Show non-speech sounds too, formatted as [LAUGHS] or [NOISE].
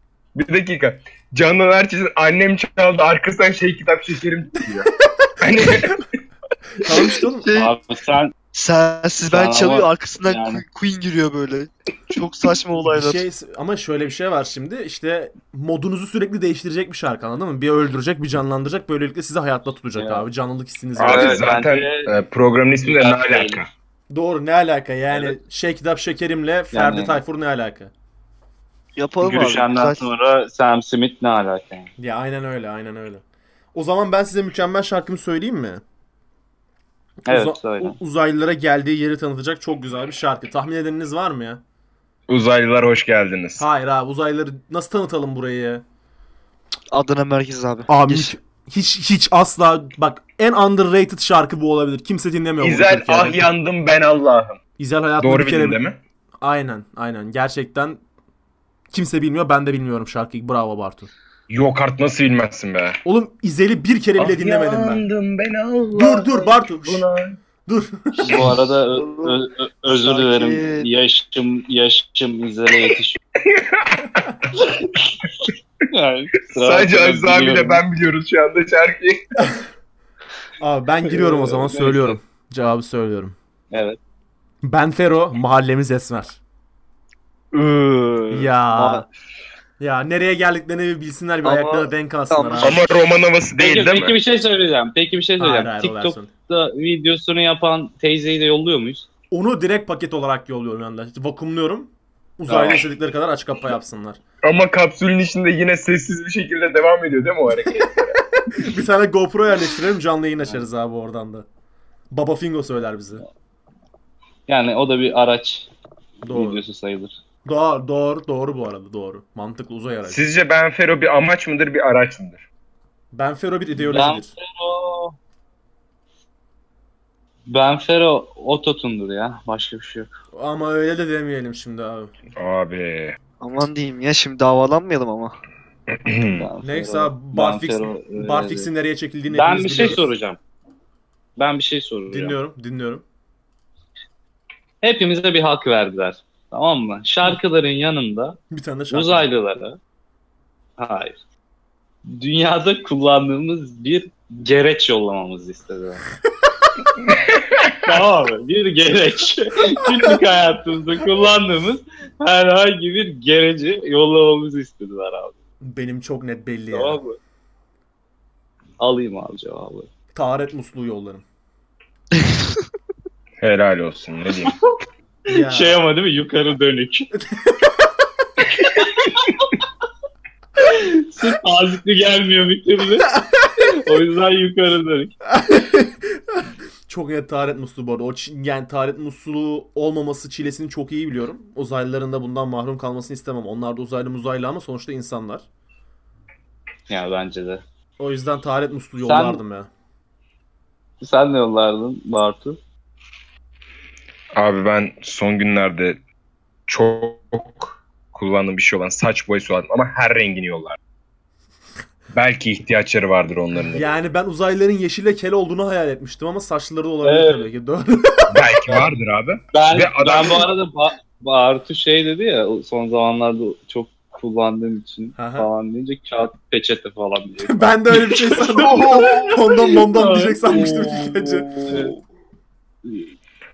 Bir dakika. Candan Erçetin annem çaldı arkasından şey kitap şekerim [LAUGHS] diyor. hani Tamam işte [LAUGHS] oğlum. Şey, Abi sen sensiz ben Ama- çalıyor arkasından yani. Queen- Queen giriyor böyle. Çok saçma Bir olaylar. şey, ama şöyle bir şey var şimdi işte modunuzu sürekli değiştirecek bir şarkı anladın mı? Bir öldürecek bir canlandıracak böylelikle sizi hayatta tutacak Evet. abi canlılık hissiniz. Abi, var. abi bence- zaten e, programın ismi de ne Ben- alaka? Doğru ne alaka yani Shake It Up Şekerim'le Ferdi Yani- Tayfur ne alaka? Yapalım abi. görüşenden Güzel. sonra Sam Smith ne alaka yani? Ya aynen öyle aynen öyle. O zaman ben size mükemmel şarkımı söyleyeyim mi? Evet Uza- söyle. u- uzaylılara geldiği yeri tanıtacak çok güzel bir şarkı. Tahmin edeniniz var mı ya? Uzaylılar hoş geldiniz. Hayır abi uzaylıları nasıl tanıtalım burayı? Adana merkez abi. Abi Geç. hiç hiç asla bak en underrated şarkı bu olabilir. Kimse dinlemiyor bunu İzel Türkiye'de. ah yandım ben Allah'ım. İzel hayatını Doğru bir kere... bildim değil mi? Aynen aynen gerçekten kimse bilmiyor ben de bilmiyorum şarkıyı. Bravo Bartu. Yok art nasıl bilmezsin be? Oğlum İzel'i bir kere bile dinlemedim ben. yandım ben Allah'ım. Dur dur Bartu. şşt, Buna- dur. Bu arada ö- ö- ö- özür Sanki- dilerim. Yaşım yaşım izlere [LAUGHS] yetişiyor. yani, kusura Sadece bakmayın, Aziz abiyle biliyorum. ben biliyoruz şu anda şarkıyı. Abi ben giriyorum o zaman Neyse. söylüyorum. Cevabı söylüyorum. Evet. Ben Fero, mahallemiz Esmer. Iıı. Ya. Ama- Ya nereye geldiklerini bir bilsinler bir Ama- ayaklarına denk alsınlar Ama- abi. Ama şey roman havası değil Peki, değil peki mi? bir şey söyleyeceğim. Peki bir şey Hayır, söyleyeceğim. hayır, o TikTok'ta versiyon. videosunu yapan teyzeyi de yolluyor muyuz? Onu direkt paket olarak yolluyorum yanında. Vakumluyorum. Uzaylı Tamam. istedikleri kadar aç kapa yapsınlar. şey- Ama kapsülün içinde yine sessiz bir şekilde devam ediyor değil mi o hareket? bir tane GoPro yerleştirelim canlı yayın açarız abi oradan da. Baba Fingo söyler bize. Yani o da bir araç Doğru. videosu sayılır. Doğru, doğru, doğru bu arada doğru. Mantıklı uzay aracı. Sizce Ben Fero bir amaç mıdır bir araç mıdır? Ben Fero bir Ben ideolojidir. Fero... Ben Fero ototundur ya. Başka bir şey yok. Ama öyle de demeyelim şimdi abi. Abi. Aman diyeyim ya şimdi davalanmayalım ama. Ben Neyse Fero- abi Barfix, Ben Fero, e, Barfix'in nereye çekildiğini Ben hepimiz bir şey biliyoruz. soracağım. Ben bir şey soracağım. Dinliyorum, dinliyorum. Hepimize bir hak verdiler. Tamam mı? Şarkıların yanında Bir tane de şarkı. uzaylılara hayır. Dünyada kullandığımız bir gereç yollamamızı [LAUGHS] istediler. tamam mı? Bir gereç. Günlük hayatımızda kullandığımız herhangi bir gereci yollamamızı istediler abi. Benim çok net belli ya. Tamam mı? Alayım abi cevabı. Taharet musluğu [LAUGHS] yollarım. [CLEARS THROAT] Helal olsun ne diyeyim. Ya. [LAUGHS] Şey ama değil mi? [LAUGHS] Yukarı dönük. Sırf azıklı gelmiyor bir türlü. O yüzden yukarı dönük. Çok net Taharet Musluğu bu arada. O çi- yani Taharet Musluğu olmaması çilesini çok iyi biliyorum. Uzaylıların da bundan mahrum kalmasını istemem. Onlar da uzaylı muzaylı ama sonuçta insanlar. Ya bence de. O yüzden Taharet Musluğu Sen- yollardım ya. Sen ne yollardın Bartu? Abi ben son günlerde çok kullandığım bir şey olan saç boyası olan ama her rengini yollar. Belki ihtiyaçları vardır onların. da. Yani ben uzaylıların yeşile kel olduğunu hayal etmiştim ama saçları da olabilir Evet. tabii ki. Doğru. [LAUGHS] Belki vardır abi. Ben, Ve adam- ben bu arada Ba- Bartu şey dedi ya o son zamanlarda çok kullandığım için Aha. falan deyince kağıt peçete falan diye. ben de öyle bir şey [LAUGHS] sandım. Ondan mondan diyecek sanmıştım ilk önce.